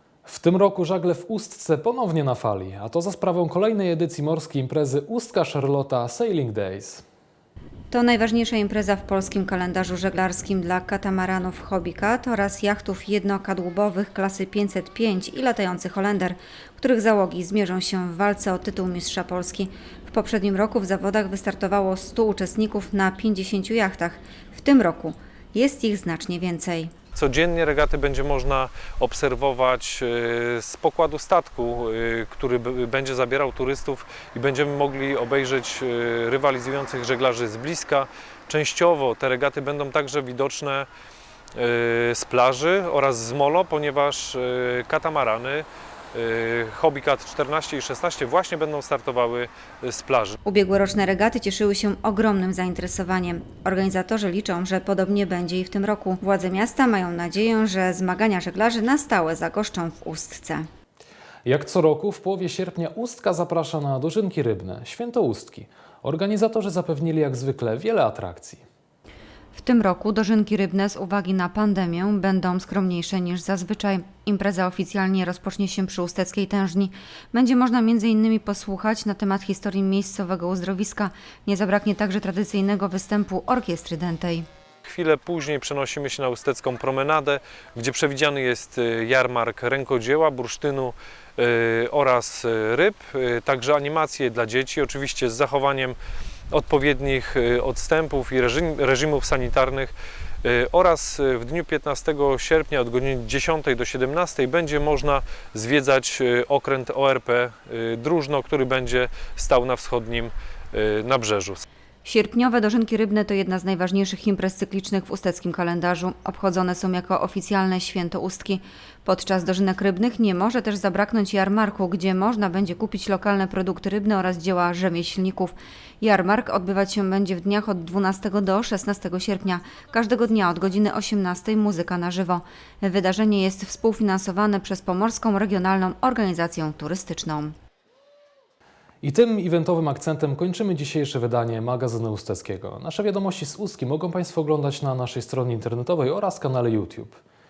W tym roku żagle w Ustce ponownie na fali, a to za sprawą kolejnej edycji morskiej imprezy Ustka Charlotta Sailing Days. To najważniejsza impreza w polskim kalendarzu żeglarskim dla katamaranów Hobbycat oraz jachtów jednokadłubowych klasy 505 i latający Holender, których załogi zmierzą się w walce o tytuł Mistrza Polski. W poprzednim roku w zawodach wystartowało 100 uczestników na 50 jachtach. W tym roku jest ich znacznie więcej. Codziennie regaty będzie można obserwować e, z pokładu statku, e, który będzie zabierał turystów i będziemy mogli obejrzeć e, rywalizujących żeglarzy z bliska. Częściowo te regaty będą także widoczne z plaży oraz z molo, ponieważ katamarany Hobbycat 14 i 16 właśnie będą startowały z plaży. Ubiegłoroczne regaty cieszyły się ogromnym zainteresowaniem. Organizatorzy liczą, że podobnie będzie i w tym roku. Władze miasta mają nadzieję, że zmagania żeglarzy na stałe zagoszczą w Ustce. Jak co roku w połowie sierpnia Ustka zaprasza na dożynki rybne, święto Ustki. Organizatorzy zapewnili jak zwykle wiele atrakcji. W tym roku dożynki rybne z uwagi na pandemię będą skromniejsze niż zazwyczaj. Impreza oficjalnie rozpocznie się przy Usteckiej Tężni. Będzie można m.in. posłuchać na temat historii miejscowego uzdrowiska. Nie zabraknie także tradycyjnego występu orkiestry dętej. Chwilę później przenosimy się na Ustecką Promenadę, gdzie przewidziany jest y, jarmark rękodzieła, bursztynu y, oraz y, ryb, także animacje dla dzieci, oczywiście z zachowaniem odpowiednich y, odstępów i reżim, reżimów sanitarnych y, oraz y, w dniu 15 sierpnia od godziny 10 do 17 będzie można zwiedzać okręt ORP Drużno, który będzie stał na wschodnim nabrzeżu. Sierpniowe dożynki rybne to jedna z najważniejszych imprez cyklicznych w usteckim kalendarzu. Obchodzone są jako oficjalne święto Ustki. Podczas dożynek rybnych nie może też zabraknąć jarmarku, gdzie można będzie kupić lokalne produkty rybne oraz dzieła rzemieślników. Jarmark odbywać się będzie w dniach od 12 do 16 sierpnia. Każdego dnia od godziny 18 muzyka na żywo. Wydarzenie jest współfinansowane przez Pomorską Regionalną Organizację Turystyczną. I tym eventowym akcentem kończymy dzisiejsze wydanie magazynu Usteckiego. Nasze wiadomości z Ustki mogą Państwo oglądać na naszej stronie internetowej oraz kanale YouTube.